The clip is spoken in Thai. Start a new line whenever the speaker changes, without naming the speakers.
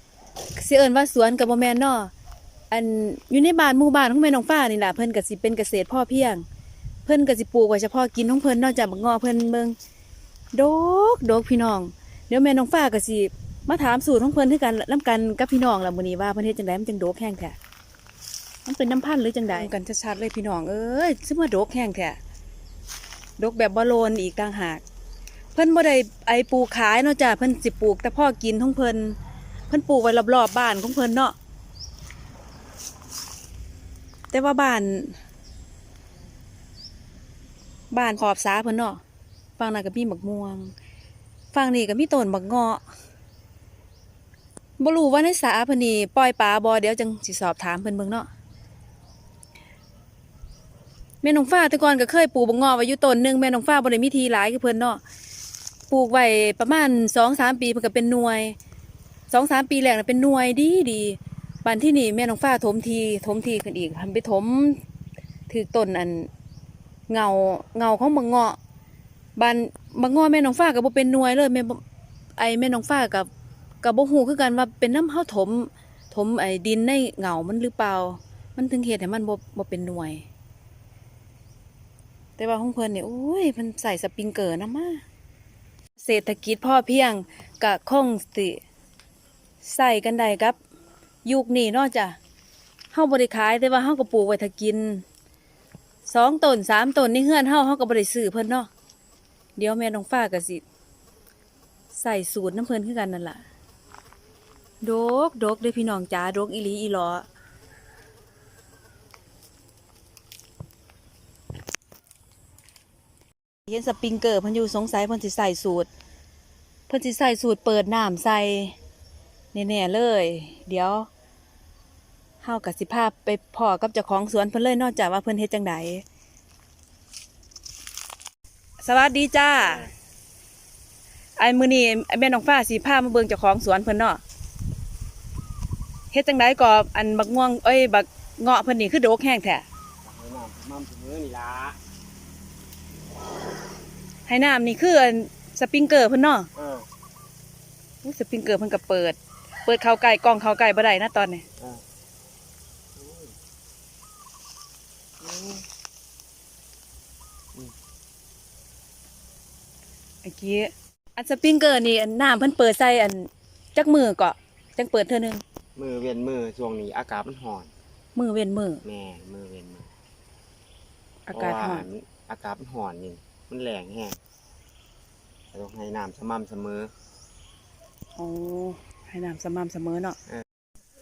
สิเอิ้นว่าสวนกับบ่แม่นเนาะอันอยู่ในบ้านหมู่บ้านของแม่น้องฟ้านี่ล่ะเพิ่นก็สิเป็นเกษตรพ่อเพียง เพิ่นก็สิปลูกไว้เฉพาะกินของเพิ่นเนอกจากบักงอเพิ่นเบิ่งดกดกพี่น้อง เดี๋ยวแม่น้องฟ้าก็สิมาถามสูตรของเพิ่นคือกันนํกันกับพี่น้องล่ะมื้อนี้ว่าเพิ่นเฮ็ดจังไดมันจังดกแห้งแท้มันเป็นน้ำพันธุ์หรือจังไดกันชัดๆเลยพี่น้องเอ้ยซึ่งว่าดกแห้งแท้ดกแบบบ่โลนอีกต่างหาก เพิ่นบ่ได้ไอปลูกขายเนาะจ้ะเพิ่นสิปลูกแต่พ่อกินของเพิ่นเพิ่นปลูกไว้รอบๆบ้านของเพิ่นเนาะแต่ว่าบ้าน บ้านขอบสาเพิ่นเนาะฝั่งนั้นก็มีบักม่วงฝั่งนี้ก็มีต้นบักเงาะบ่รู้ว่าในสาเพิ่นนี่ปล่อยปลาบ่เดี๋ยวจังสิสอบถามเพิ่นเบิ่งเนาะแม่นงฟ้าแต่ก่อนก็เคยปลูกบักเงาะไว้อยู่ต้นหนึงแม่นงฟ้าบ่ได้มีทีหลายคือเพิ่นเนาะ ปลูกไว้ประมาณสองสามปีมันก็เป็นหน่วยสองสามปีแรกน่ะเป็นหน่วยดีดีบันที่นี่แม่น้องฟ้าถมทีถมทีขึ้นอีกทำไปถมถือต้นอันเงาเงาของบังเงาะบันบังเงาะแม่น้องฟ้ากับบ่เป็นหน่วยเลยแม่ไอแม่น้องฟ้ากับกับบ่ฮู้คือกันว่าเป็นน้ำเฮาถม ถมไอดินในเงามันหรือเปล่า มันถึงเฮ็ดให้มันบ่บ่เป็นหน่วย แต่ว่าของเพิ่นเนี่ยโอ้ยเพิ่นใส่สปริงเกอร์นำมา เศรษฐกิจพ่อเพียงกะคงสิใส่กันได้ครับ ยุคนี้นอกจากเฮาบ่ได้ขายแต่ว่าเฮาก็ปลูกไว้ถ้ากินสองต้นสามต้นนี่เฮือนเฮาเฮาก็บ่ได้ซื้อเพิ่นเนาะเดี๋ยวแม่น้องฟ้าก็สิใส่สูตรน้ำเพิ่นคือกันนั่นล่ะดกดกเด้อพี่น้องจ๋าดกอีหลีอีหลอ เห็นสปริงเกอร์พิ่นอยู่สงสัยพิ่นสิใส่สูตรพิ่นสิใส่สูตรเปิดน้ำใส่แน่ๆเลย เดี๋ยวเฮากับสิพาไปพ่อกับเจ้าของสวนเพิ่นเลยนอกจากว่าเพิ่นเฮ็ดจังไดสวัสดีจ้าไอ้มือนี้ไอ้แม่น้องฟ้าสิพามาเบิ่งเจ้าของสวนเพิ่นเนาะเฮ็ดจังไดก็อันบักม่วงเอ้ยบักเงาะเพิ่นนี่คือโดกแห้งแท้
น้ำมั่มเสมอนี่ล่ะ
ให้น้ำนี่คืออันสปริงเกอร์เพิ่นเนาะ
เออ
อู้สปริงเกอร์เพิ่นก็เปิด เปิดเข้าใกล้กล้องเข้าใกล้บ่ได้นะตอนนี้
เออโอ้ย
เมื่อกี้อันสปริงเกอร์นี่อันน้ำเพิ่นเปิดใส่อันจักมือก็จังเปิดเท่านึง
มือเวียนมือช่วงนี้อากาศมันห่อน
มือเว้นมือ
แม่มือเวียนมือ
อากาศร้อน
เพะว่อากาศมันห่อนนี่ มันแรงแห้งแต่ต้องให้น้ำสม่ำเสมอ
โอ้ให้น้ำสม่ำเสมอเนาะ
เออ